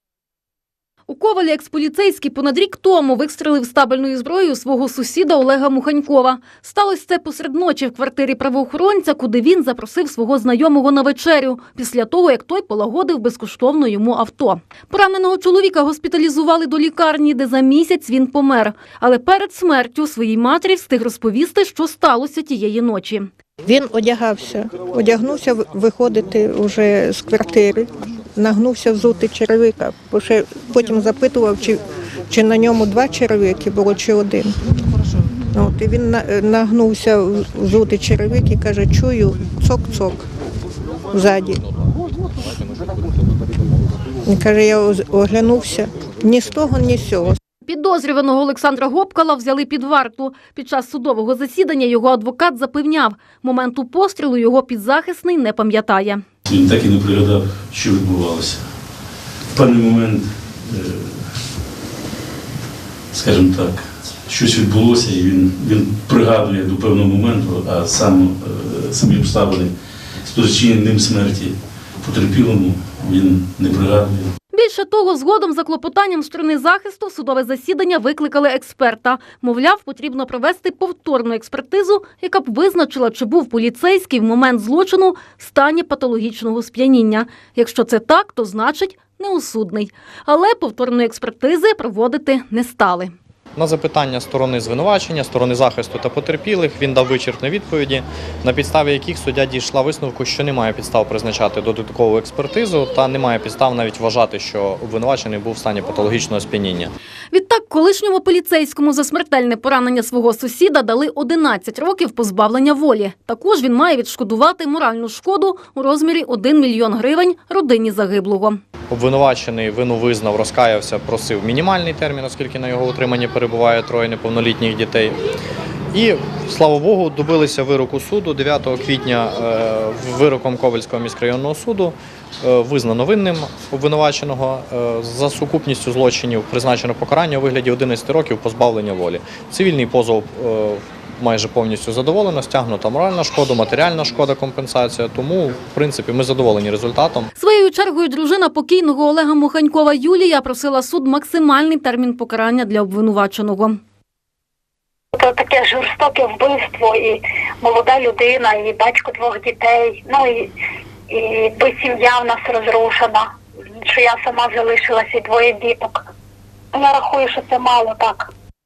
У Ковалі експоліцейський понад рік тому вистрелив стабельною зброєю свого сусіда Олега Муханькова. Сталося це посеред ночі в квартирі правоохоронця, куди він запросив свого знайомого на вечерю, після того, як той полагодив безкоштовно йому авто. Пораненого чоловіка госпіталізували до лікарні, де за місяць він помер. Але перед смертю своїй матері встиг розповісти, що сталося тієї ночі. Він одягався, одягнувся виходити вже з квартири, нагнувся взути черевика. бо ще Потім запитував, чи, чи на ньому два черевики було, чи один. От, і він нагнувся взути черевик і каже, чую цок-цок ззаді. Він каже, я оглянувся ні з того, ні з цього. Підозрюваного Олександра Гопкала взяли під варту. Під час судового засідання його адвокат запевняв, моменту пострілу його підзахисний не пам'ятає. Він так і не пригадав, що відбувалося. В певний момент, е, скажімо так, щось відбулося, і він, він пригадує до певного моменту, а сам, е, самі обставини спричинені ним смерті потерпілому він не пригадує. Більше того, згодом за клопотанням сторони захисту судове засідання викликали експерта. Мовляв, потрібно провести повторну експертизу, яка б визначила, чи був поліцейський в момент злочину в стані патологічного сп'яніння. Якщо це так, то значить неусудний. Але повторної експертизи проводити не стали. На запитання сторони звинувачення, сторони захисту та потерпілих він дав вичерпні відповіді, на підставі яких суддя дійшла висновку, що немає підстав призначати додаткову експертизу та немає підстав навіть вважати, що обвинувачений був в стані патологічного сп'яніння. Колишньому поліцейському за смертельне поранення свого сусіда дали 11 років позбавлення волі. Також він має відшкодувати моральну шкоду у розмірі 1 мільйон гривень родині загиблого. Обвинувачений вину визнав, розкаявся, просив мінімальний термін, оскільки на його утриманні перебуває троє неповнолітніх дітей. І слава Богу, добилися вироку суду 9 квітня е, вироком Ковальського міськрайонного суду е, визнано винним обвинуваченого е, за сукупністю злочинів призначено покарання у вигляді 11 років позбавлення волі. Цивільний позов майже повністю задоволено, стягнута моральна шкода, матеріальна шкода, компенсація. Тому, в принципі, ми задоволені результатом. Своєю чергою дружина покійного Олега Муханькова Юлія просила суд максимальний термін покарання для обвинуваченого. Це таке жорстоке вбивство, і молода людина, і батько двох дітей. Ну і, і сім'я в нас розрушена, що я сама залишилася і двоє діток. Ну, Я рахую, що це мало так.